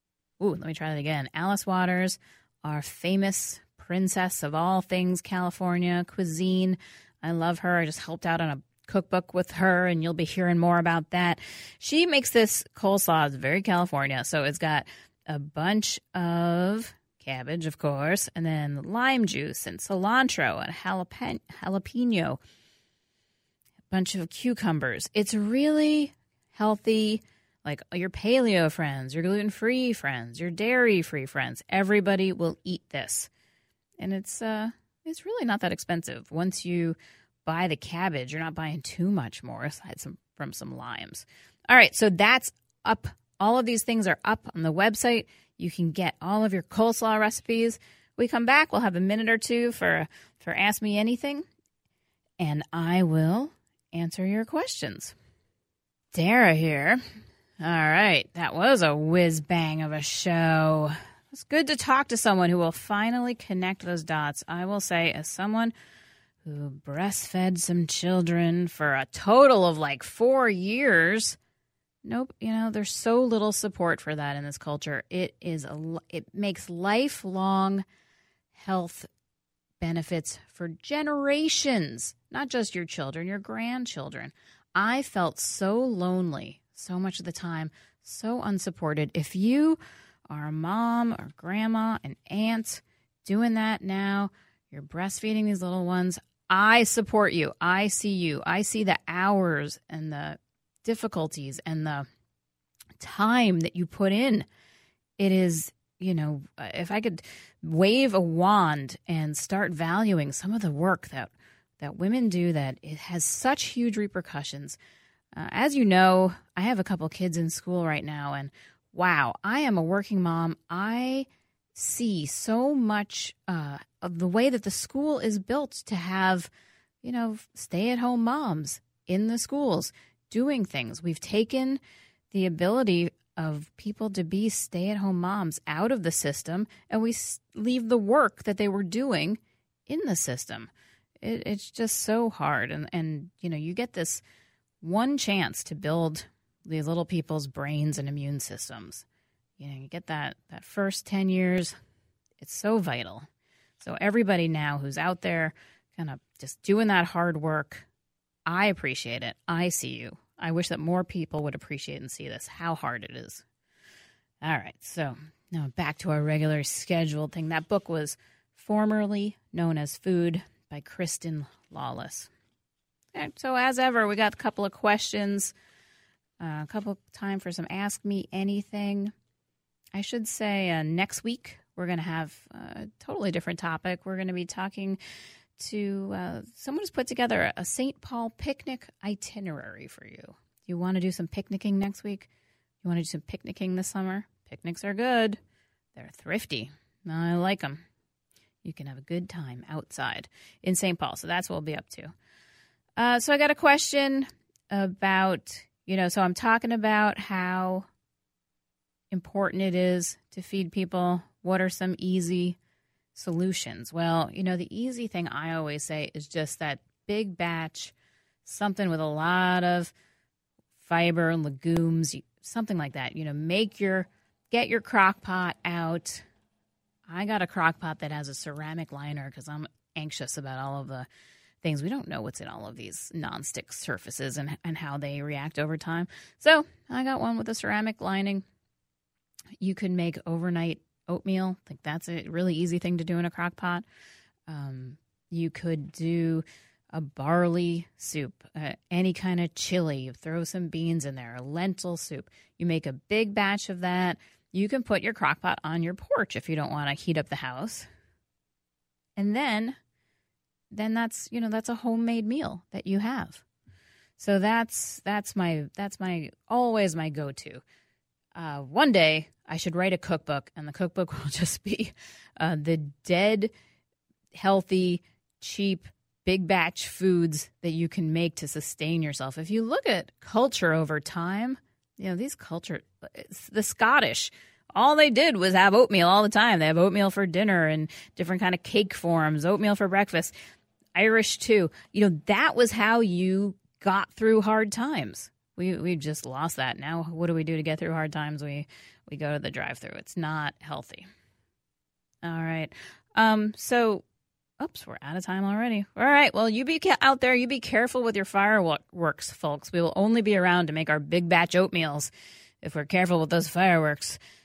ooh, let me try that again. Alice Waters, our famous princess of all things California cuisine. I love her. I just helped out on a cookbook with her, and you'll be hearing more about that. She makes this coleslaw. It's very California. So it's got a bunch of cabbage, of course, and then lime juice and cilantro and jalapeno, jalapeno a bunch of cucumbers. It's really healthy. Like your paleo friends, your gluten free friends, your dairy free friends, everybody will eat this and it's uh it's really not that expensive. Once you buy the cabbage, you're not buying too much more aside some, from some limes. All right, so that's up. All of these things are up on the website. You can get all of your coleslaw recipes. We come back, we'll have a minute or two for for ask me anything, and I will answer your questions. Dara here. All right, that was a whiz bang of a show. It's good to talk to someone who will finally connect those dots. I will say, as someone who breastfed some children for a total of like four years. Nope, you know, there's so little support for that in this culture. It is a, it makes lifelong health benefits for generations, not just your children, your grandchildren. I felt so lonely so much of the time, so unsupported. If you a mom or grandma, and aunt doing that now, you're breastfeeding these little ones, I support you. I see you. I see the hours and the difficulties and the time that you put in. It is, you know, if I could wave a wand and start valuing some of the work that that women do that it has such huge repercussions. Uh, as you know, I have a couple kids in school right now and wow, I am a working mom. I see so much uh, of the way that the school is built to have, you know, stay at home moms in the schools doing things. We've taken the ability of people to be stay at home moms out of the system and we leave the work that they were doing in the system. It, it's just so hard. And, and, you know, you get this one chance to build these little people's brains and immune systems you know, you get that that first 10 years, it's so vital. So everybody now who's out there kind of just doing that hard work, I appreciate it. I see you. I wish that more people would appreciate and see this, how hard it is. All right, so now back to our regular scheduled thing. That book was formerly known as Food by Kristin Lawless. So as ever, we got a couple of questions, uh, a couple time for some Ask Me Anything. I should say uh, next week we're going to have a totally different topic. We're going to be talking to uh, someone who's put together a St. Paul picnic itinerary for you. You want to do some picnicking next week? You want to do some picnicking this summer? Picnics are good. They're thrifty. I like them. You can have a good time outside in St. Paul. So that's what we'll be up to. Uh, so I got a question about, you know, so I'm talking about how important it is to feed people. What are some easy solutions? Well, you know, the easy thing I always say is just that big batch, something with a lot of fiber, and legumes, something like that. You know, make your get your crock pot out. I got a crock pot that has a ceramic liner because I'm anxious about all of the things. We don't know what's in all of these nonstick surfaces and, and how they react over time. So I got one with a ceramic lining. You could make overnight oatmeal. Think that's a really easy thing to do in a crock pot. Um, you could do a barley soup, uh, any kind of chili. You throw some beans in there, a lentil soup. You make a big batch of that. You can put your crock pot on your porch if you don't want to heat up the house. And then then that's, you know, that's a homemade meal that you have. So that's that's my that's my always my go-to. Uh, one day I should write a cookbook, and the cookbook will just be uh, the dead, healthy, cheap, big batch foods that you can make to sustain yourself. If you look at culture over time, you know, these culture, the Scottish, all they did was have oatmeal all the time. They have oatmeal for dinner and different kind of cake forms, oatmeal for breakfast. Irish too. You know, that was how you got through hard times. We we just lost that. Now what do we do to get through hard times? We we go to the drive through. It's not healthy. All right. Um, so, oops, we're out of time already. All right. Well, you be out there. You be careful with your fireworks, folks. We will only be around to make our big batch oatmeals. If we're careful with those fireworks,